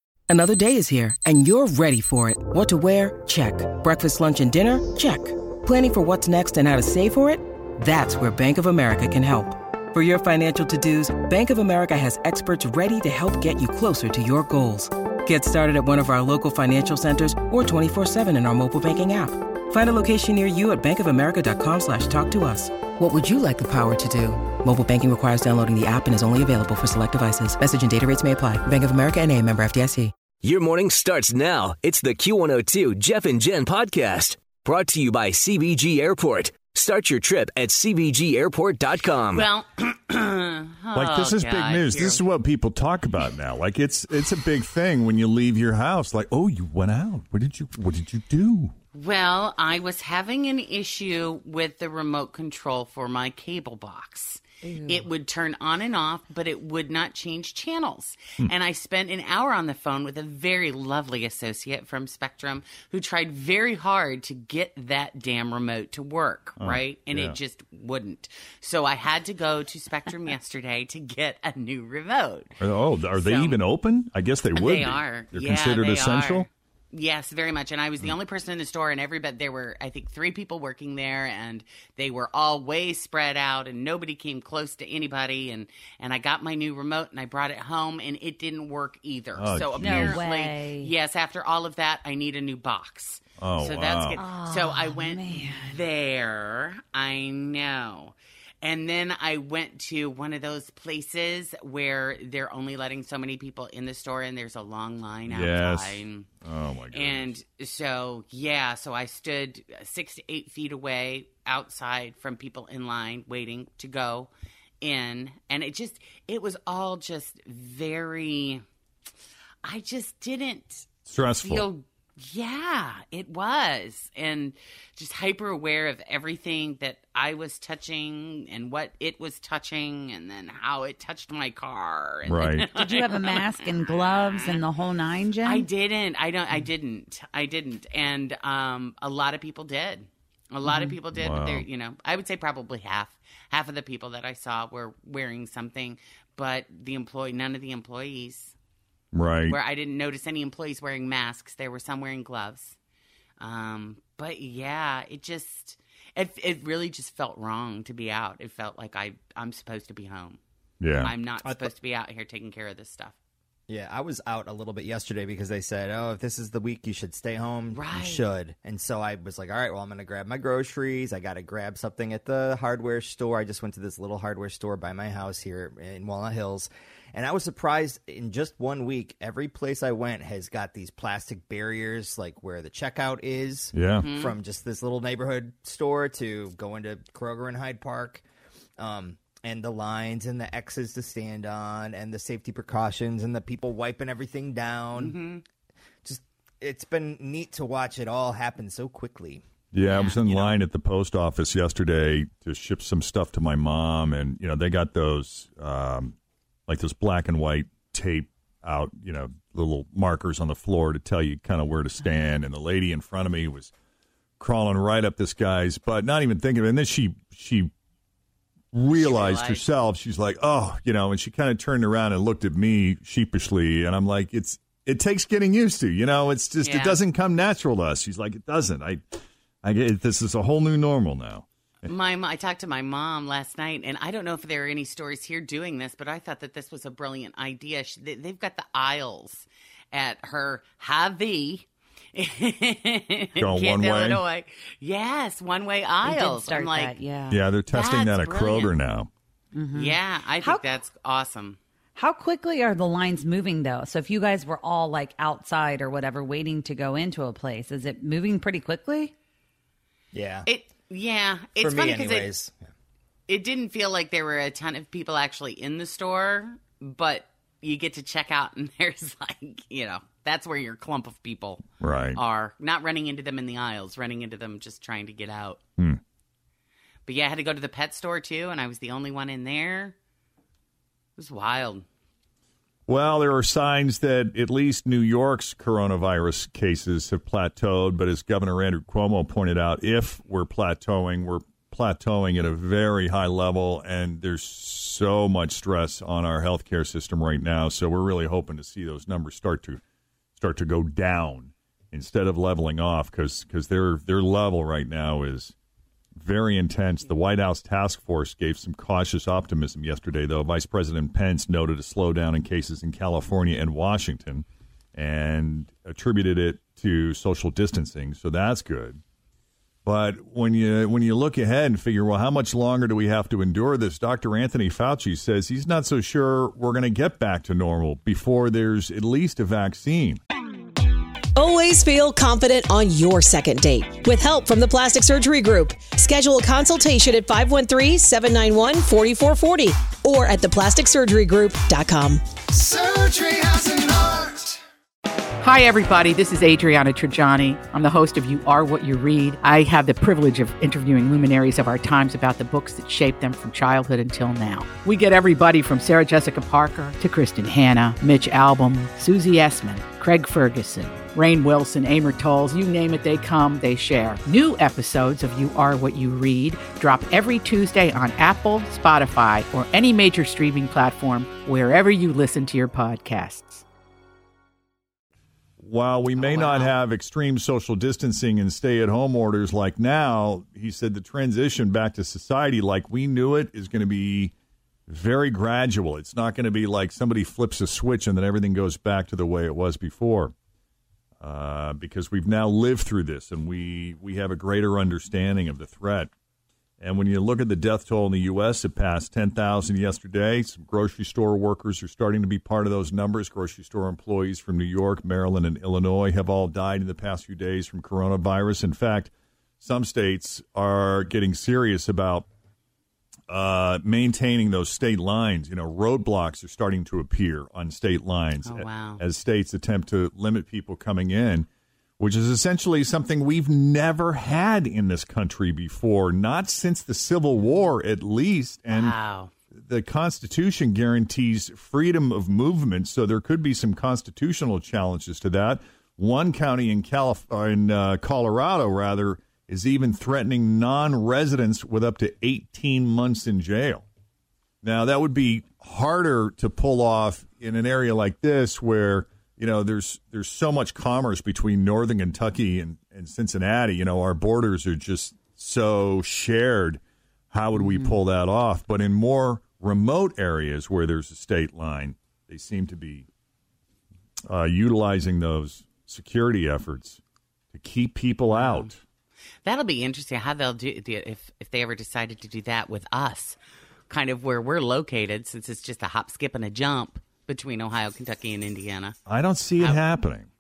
Another day is here, and you're ready for it. What to wear? Check. Breakfast, lunch, and dinner? Check. Planning for what's next and how to save for it? That's where Bank of America can help. For your financial to-dos, Bank of America has experts ready to help get you closer to your goals. Get started at one of our local financial centers or 24-7 in our mobile banking app. Find a location near you at bankofamerica.com slash talk to us. What would you like the power to do? Mobile banking requires downloading the app and is only available for select devices. Message and data rates may apply. Bank of America and a member FDIC. Your morning starts now. It's the Q102 Jeff and Jen podcast brought to you by CVG Airport. Start your trip at CVGAirport.com. Well, Like this oh, is big God, news. This is what people talk about now. Like it's it's a big thing when you leave your house. Like, oh, you went out. What did you What did you do? Well, I was having an issue with the remote control for my cable box. It would turn on and off, but it would not change channels. Hmm. And I spent an hour on the phone with a very lovely associate from Spectrum who tried very hard to get that damn remote to work, oh, right? And yeah. it just wouldn't. So I had to go to Spectrum yesterday to get a new remote. Oh, are they So- even open? I guess they would. They be. are. They're Yeah, considered they essential. are. Yes, very much. And I was the mm. only person in the store, and everybody there were, I think, three people working there, and they were all way spread out, and nobody came close to anybody. And and I got my new remote, and I brought it home, and it didn't work either. Oh, so geez. No apparently, way. yes, after all of that, I need a new box. Oh, so wow. that's good. so I went there. I know. And then I went to one of those places where they're only letting so many people in the store, and there's a long line outside. Yes. Oh my god. And so, yeah, so I stood six to eight feet away outside from people in line waiting to go in. And it just, it was all just very, I just didn't Stressful. feel, yeah, it was. And just hyper aware of everything that I was touching and what it was touching and then how it touched my car. Right. Did you have a mask and gloves and the whole nine, Jen? I didn't. I don't. I didn't. I didn't. And um, a lot of people did. A lot of people did. Wow. they're, you know, I would say probably half. Half of the people that I saw were wearing something, but the employee, none of the employees. Right. Where I didn't notice any employees wearing masks. There were some wearing gloves. Um, but yeah, it just. It, it really just felt wrong to be out. It felt like I I'm supposed to be home. yeah. I'm not I supposed to be out here taking care of this stuff. Yeah, I was out a little bit yesterday because they said, "Oh, if this is the week you should stay home, Right. you should." And so I was like, "All right, well, I'm going to grab my groceries. I got to grab something at the hardware store. I just went to this little hardware store by my house here in Walnut Hills." And I was surprised in just one week, every place I went has got these plastic barriers, like where the checkout is, yeah. Mm-hmm. from just this little neighborhood store to going to Kroger and Hyde Park. Um, and the lines and the X's to stand on and the safety precautions and the people wiping everything down. Mm-hmm. Just it's been neat to watch it all happen so quickly. Yeah, I was in line at the post office yesterday to ship some stuff to my mom, and you know they got those um, like those black and white tape out, you know, little markers on the floor to tell you kind of where to stand. And the lady in front of me was crawling right up this guy's butt, not even thinking. of it. And then she she realized realized. herself, she's like, oh, you know, and she kind of turned around and looked at me sheepishly, and I'm like, it's it takes getting used to, you know, it's just it doesn't come natural to us. She's like, it doesn't. I I get this is a whole new normal now. My I talked to my mom last night, and I don't know if there are any stores here doing this, but I thought that this was a brilliant idea. She, they, they've got the aisles at her Hy-Vee. Going Kent, one way? Illinois. Yes, one way aisles. start I'm like, that, yeah. Yeah, they're testing that That's at Kroger brilliant. now. Mm-hmm. yeah, I think How- that's awesome. How quickly are the lines moving though? So if you guys were all like outside or whatever waiting to go into a place, is it moving pretty quickly? Yeah. It, yeah, it's For funny me, because anyways. it, it didn't feel like there were a ton of people actually in the store, but you get to check out, and there's like, you know, that's where your clump of people Right. are. Not running into them in the aisles, running into them just trying to get out. Hmm. But yeah, I had to go to the pet store too, and I was the only one in there. It was wild. Well, there are signs that at least New York's coronavirus cases have plateaued. But as Governor Andrew Cuomo pointed out, if we're plateauing, we're plateauing at a very high level, and there's so much stress on our healthcare system right now. So we're really hoping to see those numbers start to start to go down instead of leveling off, because their their level right now is very intense. The White House task force gave some cautious optimism yesterday, though. Vice President Pence noted a slowdown in cases in California and Washington and attributed it to social distancing. So that's good. But when you when you look ahead and figure, well, how much longer do we have to endure this? Dr. Anthony Fauci says he's not so sure we're going to get back to normal before there's at least a vaccine. Always feel confident on your second date. With help from the Plastic Surgery Group, schedule a consultation at 513-791-4440 or at theplasticsurgerygroup.com. Surgery has an art. Hi, everybody. This is Adriana Trigiani. I'm the host of You Are What You Read. I have the privilege of interviewing luminaries of our times about the books that shaped them from childhood until now. We get everybody from Sarah Jessica Parker to Kristin Hannah, Mitch Albom, Susie Essman, Craig Ferguson, Rainn Wilson, Amor Towles, you name it, they come, they share. New episodes of You Are What You Read drop every Tuesday on Apple, Spotify, or any major streaming platform wherever you listen to your podcasts. While we may oh, not have extreme social distancing and stay at home orders like now, he said the transition back to society like we knew it is going to be very gradual. It's not going to be like somebody flips a switch and then everything goes back to the way it was before. Uh, because we've now lived through this and we, we have a greater understanding of the threat. And when you look at the death toll in the U.S., it passed 10,000 yesterday. Some grocery store workers are starting to be part of those numbers. Grocery store employees from New York, Maryland, and Illinois have all died in the past few days from coronavirus. In fact, some states are getting serious about uh, maintaining those state lines. You know, roadblocks are starting to appear on state lines Oh, wow. as states attempt to limit people coming in, which is essentially something we've never had in this country before, not since the Civil War, at least. And Wow. the Constitution guarantees freedom of movement, so there could be some constitutional challenges to that. One county in Calif- uh, in uh, Colorado, rather, is even threatening non-residents with up to 18 months in jail. Now that would be harder to pull off in an area like this where you know there's there's so much commerce between northern Kentucky and, and Cincinnati. You know our borders are just so shared. How would we pull that off? But in more remote areas where there's a state line, they seem to be uh, utilizing those security efforts to keep people out. That'll be interesting how they'll do do- if if they ever decided to do that with us, kind of where we're located, since it's just a hop, skip, and a jump between Ohio, Kentucky, and Indiana. I don't see it How- happening.